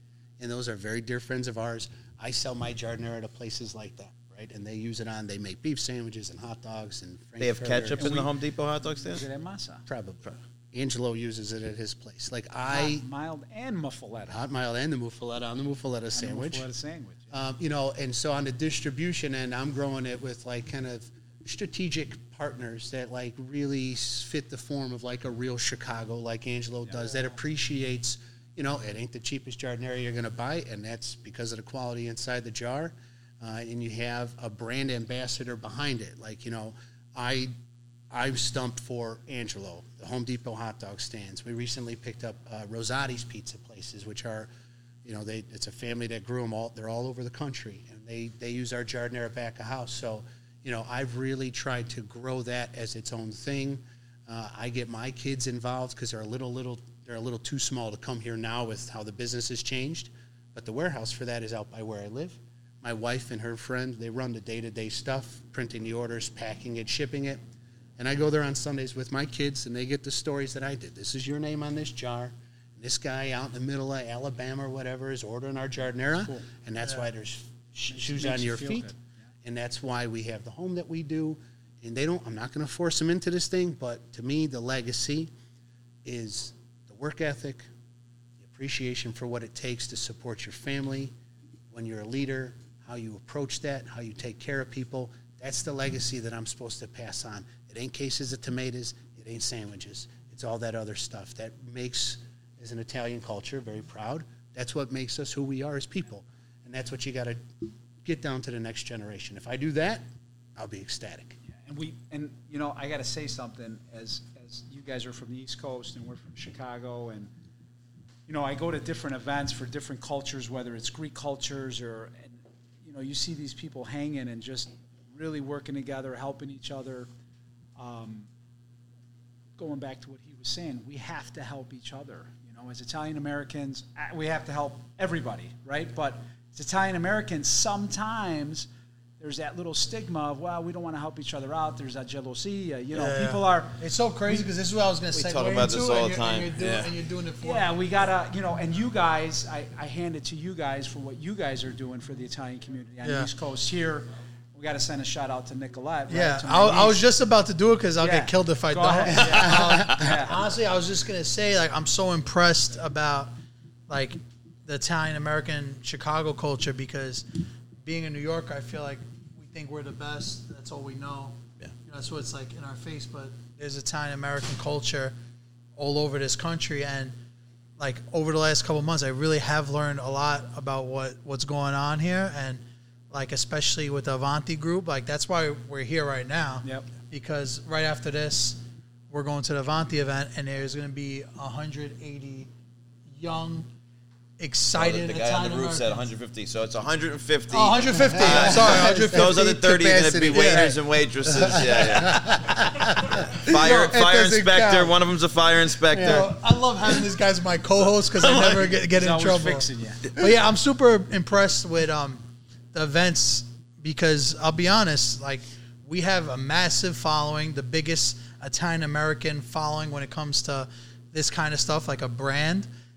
and those are very dear friends of ours. I sell my jardinera to places like that, right? And they use it on. They make beef sandwiches and hot dogs and. they have frankfurter. ketchup in the Home Depot hot dog stand. Is it at Masa? Probably. Angelo uses it at his place. Like I, mild and muffaletta. hot mild and the muffaletta on the muffaletta sandwich. Muffaletta sandwich. um, you know, and so on the distribution end, I'm growing it with like kind of strategic partners that like really s- fit the form of like a real Chicago, like Angelo does, that appreciates, you know, it ain't the cheapest jardinera you're gonna buy, and that's because of the quality inside the jar, uh, and you have a brand ambassador behind it. Like you know, I I'm stumped for Angelo, the Home Depot hot dog stands. We recently picked up uh, Rosati's Pizza Places, which are, you know, they it's a family that grew them all. They're all over the country, and they they use our jardinera back of house. So, you know, I've really tried to grow that as its own thing. Uh, I get my kids involved because they're a little little they're a little too small to come here now with how the business has changed. But the warehouse for that is out by where I live. My wife and her friend they run the day to day stuff, printing the orders, packing it, shipping it. And I go there on Sundays with my kids, and they get the stories that I did. This is your name on this jar. This guy out in the middle of Alabama or whatever is ordering our jardinera, and that's why there's sh- shoes makes on you your feel feet, good. and that's why we have the home that we do. And they don't. I'm not going to force them into this thing, but to me, the legacy is the work ethic, the appreciation for what it takes to support your family when you're a leader, how you approach that, how you take care of people. That's the legacy that I'm supposed to pass on. It ain't cases of tomatoes, it ain't sandwiches, it's all that other stuff that makes, as an Italian culture, very proud. That's what makes us who we are as people. And that's what you got to get down to the next generation. If I do that, I'll be ecstatic. and we and you know I got to say something as as you guys are from the East Coast and we're from Chicago and you know I go to different events for different cultures whether it's Greek cultures or and, you know you see these people hanging and just really working together helping each other um, going back to what he was saying we have to help each other you know as Italian Americans I- we have to help everybody right but as Italian Americans sometimes there's that little stigma of well we don't want to help each other out there's that jealousy uh, you know Yeah. people are It's so crazy because this is what I was going to We say. talk about this all the time. And you're, doing, Yeah. and you're doing it for yeah, we gotta, you know, and you guys, I, I hand it to you guys for what you guys are doing for the Italian community on Yeah. the East Coast here. We gotta send a shout out to Nicolette. right, Yeah, to my I, I was niece. just about to do it because I'll Yeah. get killed if I Go don't. ahead. Yeah. Yeah. Um, Honestly, I was just gonna say like I'm so impressed about like the Italian American Chicago culture because being a New Yorker, I feel like we think we're the best. That's all we know. Yeah. you know, that's what's like in our face. But there's Italian American culture all over this country, and like over the last couple months, I really have learned a lot about what what's going on here, and like especially with the Avanti group, like that's why we're here right now. Yep. Because right after this, we're going to the Avanti event, and there's going to be 180 young, Oh, excited the, the guy on Italian the roof said Americans. 150, so it's 150. Oh, 150. I'm sorry, 150. Uh, Those other 30 are going to capacity. be waiters and waitresses. Yeah, yeah. Fire, it fire doesn't inspector. count. One of them's a fire inspector. So, I love having this guy's my co-host because I never get, get He's in always trouble. fixing you. But yeah, I'm super impressed with um, the events because I'll be honest, like we have a massive following, the biggest Italian American following when it comes to this kind of stuff, like a brand.